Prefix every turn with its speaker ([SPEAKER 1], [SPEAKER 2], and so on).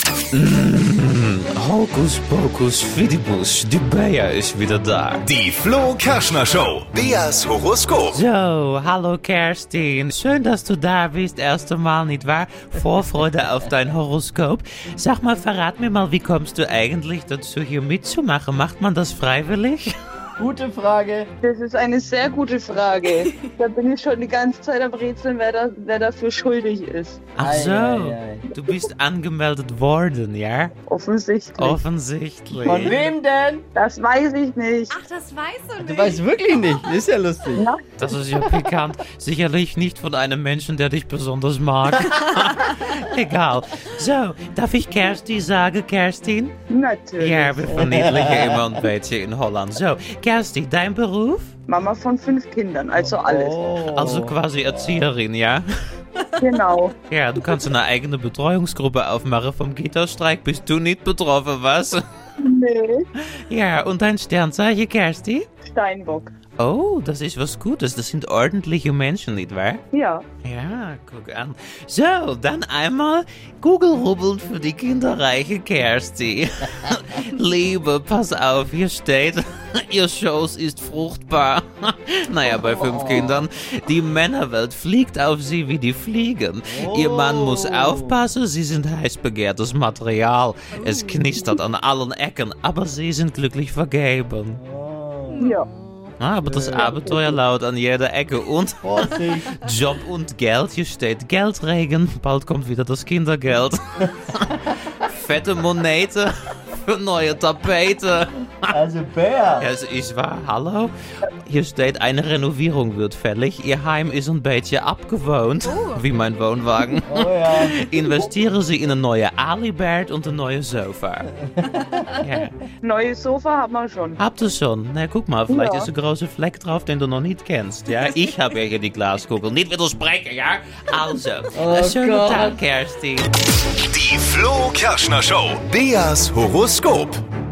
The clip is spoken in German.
[SPEAKER 1] Hokus Pokus Fidibus, die Bayer ist wieder da.
[SPEAKER 2] Die Flo Kerschner Show. Beas Horoskop.
[SPEAKER 1] So, hallo Kerstin. Schön, dass du da bist. Erst einmal, nicht wahr? Vorfreude auf dein Horoskop. Sag mal, verrat mir mal, wie kommst du eigentlich dazu, hier mitzumachen? Macht man das freiwillig?
[SPEAKER 3] Gute Frage.
[SPEAKER 4] Das ist eine sehr gute Frage. da bin ich schon die ganze Zeit am Rätseln, wer, da, wer dafür schuldig ist.
[SPEAKER 1] Ach so,
[SPEAKER 3] Ei, ei, ei.
[SPEAKER 1] du bist angemeldet worden, ja?
[SPEAKER 4] Offensichtlich.
[SPEAKER 1] Offensichtlich.
[SPEAKER 3] Von wem denn?
[SPEAKER 4] Das weiß ich nicht.
[SPEAKER 5] Ach, das weißt du nicht.
[SPEAKER 3] Du weißt wirklich nicht. Ist ja lustig.
[SPEAKER 1] Das ist ja pikant. Sicherlich nicht von einem Menschen, der dich besonders mag. Egal. So, darf ich Kersti sagen, Kerstin?
[SPEAKER 4] Natürlich.
[SPEAKER 1] Ja, wir verniedlichen immer ein beetje in Holland. So, Kersti, dein Beruf?
[SPEAKER 4] Mama von fünf Kindern, also alles.
[SPEAKER 3] Oh.
[SPEAKER 1] Also quasi Erzieherin, ja?
[SPEAKER 4] Genau.
[SPEAKER 1] Ja, du kannst eine eigene Betreuungsgruppe aufmachen. Vom Kita-Streik bist du nicht betroffen, was?
[SPEAKER 4] Nee.
[SPEAKER 1] Ja, und dein Sternzeichen, Kersti?
[SPEAKER 4] Steinbock.
[SPEAKER 1] Oh, das ist was Gutes. Das sind ordentliche Menschen, nicht wahr?
[SPEAKER 4] Ja.
[SPEAKER 1] Ja, guck an. So, dann einmal Google-Rubbeln für die kinderreiche Kersti. Liebe, pass auf, hier steht, ihr Schoß ist fruchtbar. Naja, bei fünf Kindern. Die Männerwelt fliegt auf sie wie die Fliegen. Ihr Mann muss aufpassen, sie sind heiß begehrtes Material. Es knistert an allen Ecken, aber sie sind glücklich vergeben.
[SPEAKER 4] Ja.
[SPEAKER 1] Ah, aber das Abenteuer laut an jeder Ecke und...
[SPEAKER 3] Vorsicht.
[SPEAKER 1] Job und Geld. Hier steht Geldregen. Bald kommt wieder das Kindergeld. Fette Monete für neue Tapete.
[SPEAKER 3] Also Bär.
[SPEAKER 1] Ja, es ist wahr. Hallo? Hier steht, eine Renovierung wird fällig. Ihr Heim ist ein bisschen abgewohnt. Wie mein Wohnwagen.
[SPEAKER 3] Oh ja.
[SPEAKER 1] Investieren Sie in een neue Alibert und een neue Sofa. ja.
[SPEAKER 4] Neues Sofa haben wir schon.
[SPEAKER 1] Habt ihr schon? Na, guck mal, vielleicht
[SPEAKER 4] Ja.
[SPEAKER 1] ist ein großer Fleck drauf, den du noch nicht kennst. Ja, ich habe ja hier die Glaskugel. Nicht widersprechen, ja? Also,
[SPEAKER 3] Oh
[SPEAKER 1] oh schönen
[SPEAKER 3] Gott.
[SPEAKER 1] Tag, Kerstin.
[SPEAKER 2] Die Flo Kerschner Show. Beas Horoskop.